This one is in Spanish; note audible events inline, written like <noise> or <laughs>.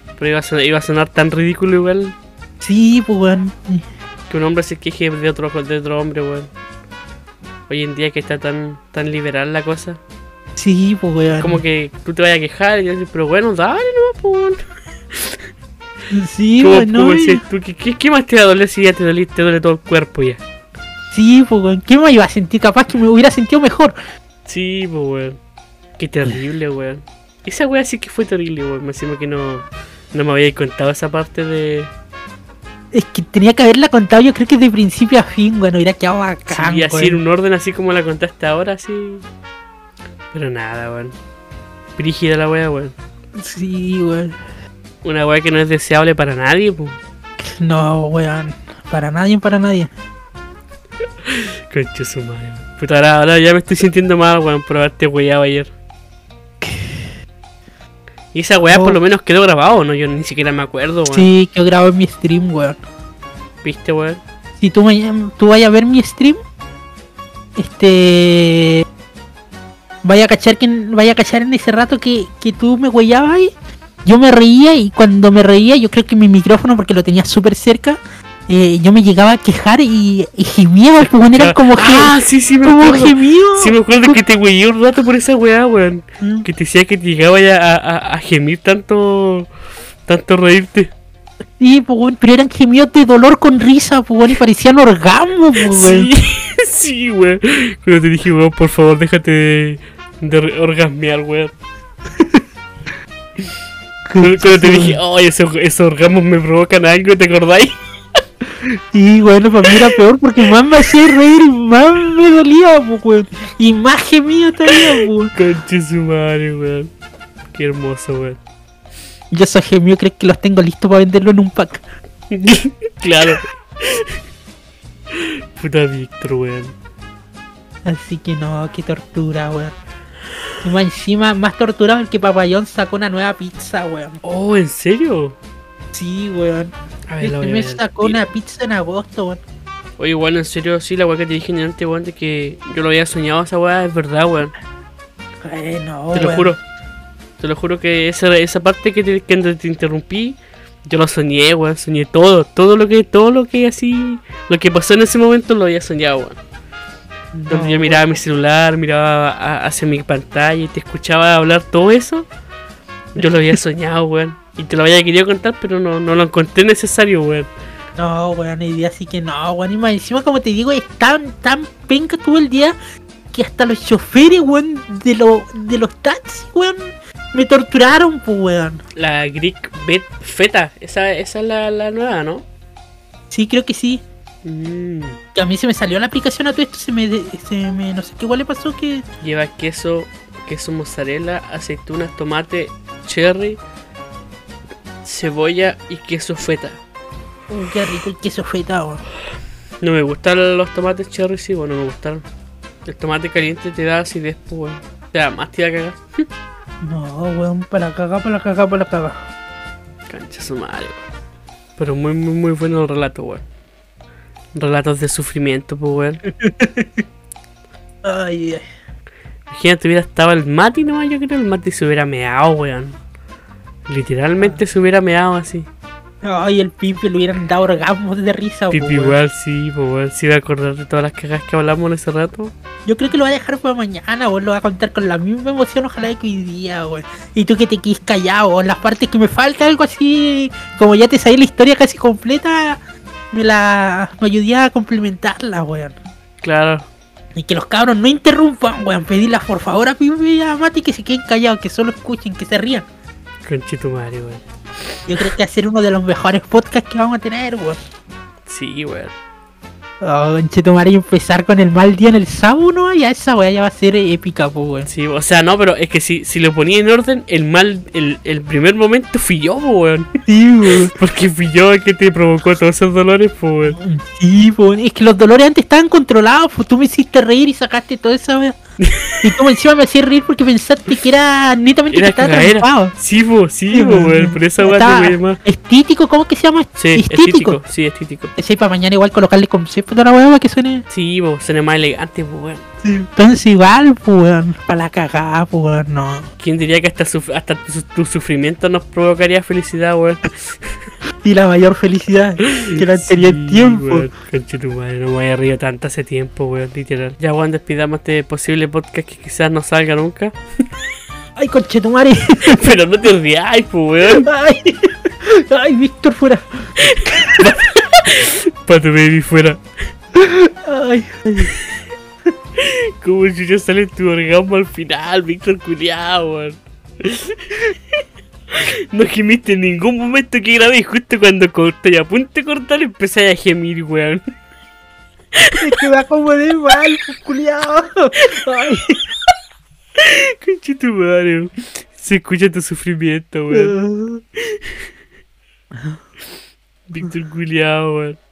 Pero iba a, sonar, iba a sonar tan ridículo igual Sí, pues, weón. que un hombre se queje de otro, de otro hombre, weón. Hoy en día que está tan, tan liberal la cosa. Sí, pues, weón. Como que tú te vayas a quejar y decir, pero bueno, dale nomás, pues, weón. <laughs> Sí, ¿Cómo, weón. no, tú? ¿Qué, más te va a doler si ya te duele, te duele todo el cuerpo ya? Sí, pues, weón. ¿Qué me iba a sentir? Capaz que me hubiera sentido mejor. Sí, pues, weón. Qué terrible, weón. Esa weá sí que fue terrible, weón. Me encima que no, no me había contado esa parte de. Es que tenía que haberla contado, yo creo que de principio a fin, weón. Hubiera quedado bacán, Sí, así weón. en un orden así como la contaste ahora, así. Pero nada, weón. Brígida la wea, weón. Sí, weón. Una wea que no es deseable para nadie, pues. No, weón. Para nadie, para nadie. <laughs> Concha su madre. Puta, ahora, ahora ya me estoy sintiendo mal, weón, por haberte weyado ayer. Y esa weá Oh. por lo menos quedó grabado, ¿no? Yo ni siquiera me acuerdo, weón. Sí, que yo grabo en mi stream, weón. ¿Viste, weón? Si tú, me, tú vayas a ver mi stream, este. Vaya a cachar que vaya a cachar en ese rato que, que tú me huellabas ahí. Yo me reía y cuando me reía, yo creo que mi micrófono, porque lo tenía súper cerca, eh, yo me llegaba a quejar y, y gemía, pues bueno, eran como, ah, sí, sí, me como acuerdo. gemidos. Sí, me acuerdo que te weyé un rato por esa weá, weón. Mm. Que te decía que te llegaba ya a, a, a gemir tanto. Tanto reírte. Sí, pues, weón, pero eran gemidos de dolor con risa, pues, weón, y parecían orgasmos, pues, weón. Sí, sí, weón. <laughs> Cuando te dije, weón, por favor, déjate de, orgasmear, weón. <laughs> Cuando, te dije, oh, esos, esos orgasmos me provocan algo, ¿te acordáis? Y bueno, para mí era peor porque más me hacía reír y más me dolía, pues, weón. Y más gemido todavía, pues, weón. Conche su madre, weón. Qué hermoso, weón. Yo esos gemidos creo que los tengo listos para venderlo en un pack. <laughs> claro. Puta Víctor, weón. Así que no, qué tortura, weón. Y más encima, más torturado el que Papayón sacó una nueva pizza, weón. Oh, ¿en serio? Sí, weón. A ver, la Este voy a ver sacó una pizza en agosto, weón. Oye, weón, en serio, sí, la weá que te dije antes, weón, de que yo lo había soñado, esa weá es verdad, weón. Eh, no, Te lo weón. juro. Te lo juro que esa, esa parte que te, que te interrumpí, yo lo soñé, weón. Soñé todo. Todo lo que, todo lo que así. Lo que pasó en ese momento lo había soñado, weón. No, Donde yo miraba mi celular, miraba a- hacia mi pantalla y te escuchaba hablar todo eso. Yo lo había soñado, weón. Y te lo había querido contar, pero no, no lo encontré necesario, weón. No, weón, hoy día sí que no, weón. Y más encima, como te digo, es tan, tan penca todo el día que hasta los choferes, weón, de, lo, de los taxis, weón, me torturaron, pues, weón. La Greek Bet Feta, esa, esa es la, la nueva, ¿no? Sí, creo que sí. Mm. A mí se me salió la aplicación a todo esto, se me, se me no sé qué igual le pasó que... Lleva queso, queso mozzarella, aceitunas, tomate, cherry, cebolla y queso feta. Uy, qué rico el queso feta, weón. No me gustan los tomates cherry, sí, bueno, me gustaron. El tomate caliente te da acidez, pues, weón. Te da más te da cagar. <laughs> No, weón, para cagar, para cagar, para cagar. Cancha su madre, weón. Pero muy, muy, muy bueno el relato, weón. Relatos de sufrimiento, pues, weón. <laughs> Ay, ay. Imagínate, hubiera estado el Mati nomás, yo creo, el Mati se hubiera meado, weón. Literalmente se hubiera meado así. Ay, el pipe le hubieran dado orgasmos de risa, Pipi igual, sí, weón. Sí, voy a acordar de todas las cagas que hablamos en ese rato. Yo creo que lo va a dejar para mañana, weón. Lo va a contar con la misma emoción, ojalá que hoy día, weón. Y tú que te quedes callado, weón. Las partes que me falta, algo así. Como ya te sabía la historia casi completa, me la. Me ayudé a complementarla, weón. Claro. Y que los cabros no interrumpan, weón. Pedirlas por favor a Pipe y a Mati que se queden callados, que solo escuchen, que se rían. Conchito madre, weón. Yo creo que va a ser uno de los mejores podcasts que vamos a tener, weón. Sí, weón. Oh, conchetumare, y empezar con el mal día en el sábado, ¿no? Ya esa weá ya va a ser épica, weón. Sí, o sea, no, pero es que si, si lo ponía en orden, el mal, el, el primer momento fui yo, po, weón. Sí, weón. Porque fui yo el que te provocó todos esos dolores, pues, weón. Sí, pues, es que los dolores antes estaban controlados, pues tú me hiciste reír y sacaste toda esa weá. Y tú encima me hacías reír porque pensaste que era netamente que Era estaba cagadera. atrapado. Sí, po, sí, po, weón. Por esa Estaba weón más. Estítico, ¿cómo que se llama? Sí, estítico. Sí, estítico. Ese para mañana igual colocarle concepto a la para que suene. Sí, po, suena más elegante, weón. Entonces igual, pues, weón, para la cagada, pues, weón, no. ¿Quién diría que hasta, suf- hasta tu, tu sufrimiento nos provocaría felicidad, weón? <laughs> Y la mayor felicidad que la anterior Sí, tiempo. weón. Conche tu madre, no me había reído tanto hace tiempo, weón, literal. Ya, weón, despidamos este posible podcast que quizás no salga nunca. Ay, conchetumare. <laughs> Pero no te rías, pues, weón. Ay, ay, Víctor fuera. <laughs> Pa' tu baby fuera. Ay, ay. <laughs> Como si ya sale tu orgasmo al final, Víctor culiao, weón. <laughs> No gemiste en ningún momento que grabé y justo cuando corté a punto de cortar empecé a gemir, weón. Es que me acomodé mal, pues, culiao. Ay. Conchetumare, weón. Se escucha tu sufrimiento, weón. Víctor Culeado, weón.